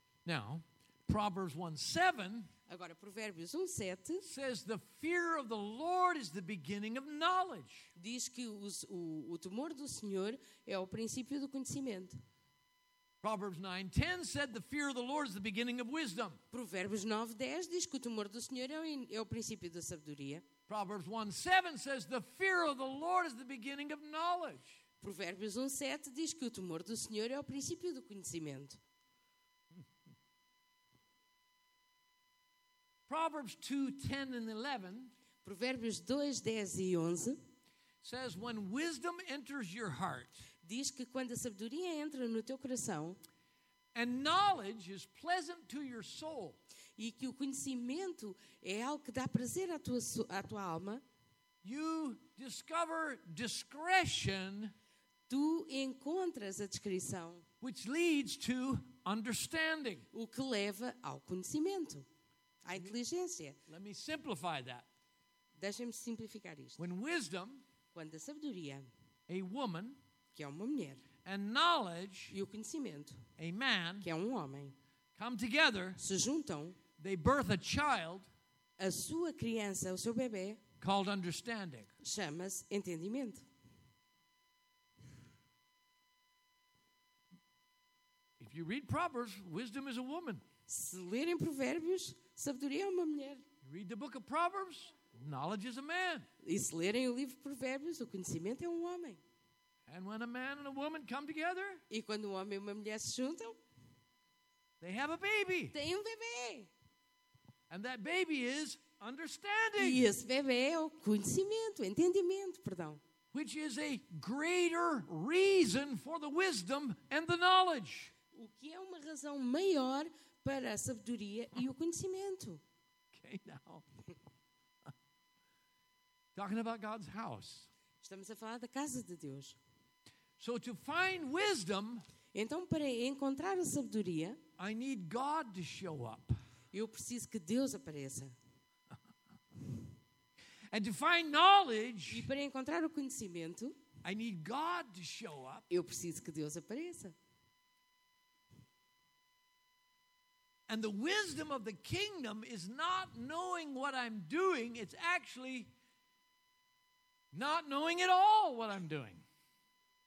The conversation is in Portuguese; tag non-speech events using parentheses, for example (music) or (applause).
Now, Proverbs 1 7 Agora, Provérbios 1.7 says, The fear of the Lord is the beginning of knowledge. diz que os- o, o temor do Senhor é o princípio do conhecimento. Proverbs nine ten said, The fear of the Lord is the beginning of wisdom. Provérbios 9.10 diz que o temor do Senhor é o, in- é o princípio da sabedoria. Proverbs 1 7 says, The fear of the Lord is the beginning of knowledge. Provérbios 1.7 diz que o temor do Senhor é o princípio do conhecimento. Proverbs two ten and 11 Provérbios 2, 10 e 11 says, When wisdom enters your heart diz que quando a sabedoria entra no teu coração and knowledge is pleasant to your soul, e que o conhecimento é algo que dá prazer à tua, so- à tua alma, you discover discretion tu encontras a descrição, which leads to understanding o que leva ao conhecimento, à inteligência. let me simplify that Deixem-me simplificar isto. when wisdom Quando a sabedoria, a woman que é uma mulher, and knowledge e o conhecimento, a man que é um homem, come together se juntam, they birth a child a sua criança, o seu bebê, called understanding chama-se entendimento. if you read proverbs wisdom is a woman Se lerem provérbios, sabedoria é uma mulher. you read the book of proverbs knowledge is a man E se lerem o livro de provérbios, o conhecimento é um homem. and when a man and a woman come together E quando um homem e uma mulher se juntam, they have a baby tem um bebê. and that baby is understanding E esse bebê é o conhecimento, o entendimento, perdão. which is a greater reason for the wisdom and the knowledge. (laughs) O que é uma razão maior para a sabedoria e o conhecimento. Okay, now. (laughs) Talking about God's house. Estamos a falar da casa de Deus. So, to find wisdom, Então, para encontrar a sabedoria, I need God to show up. eu preciso que Deus apareça. And to find E knowledge, para encontrar o conhecimento, I need God to show up. eu preciso que Deus apareça. And the wisdom of the kingdom is not knowing what I'm doing, it's actually not knowing at all what I'm doing.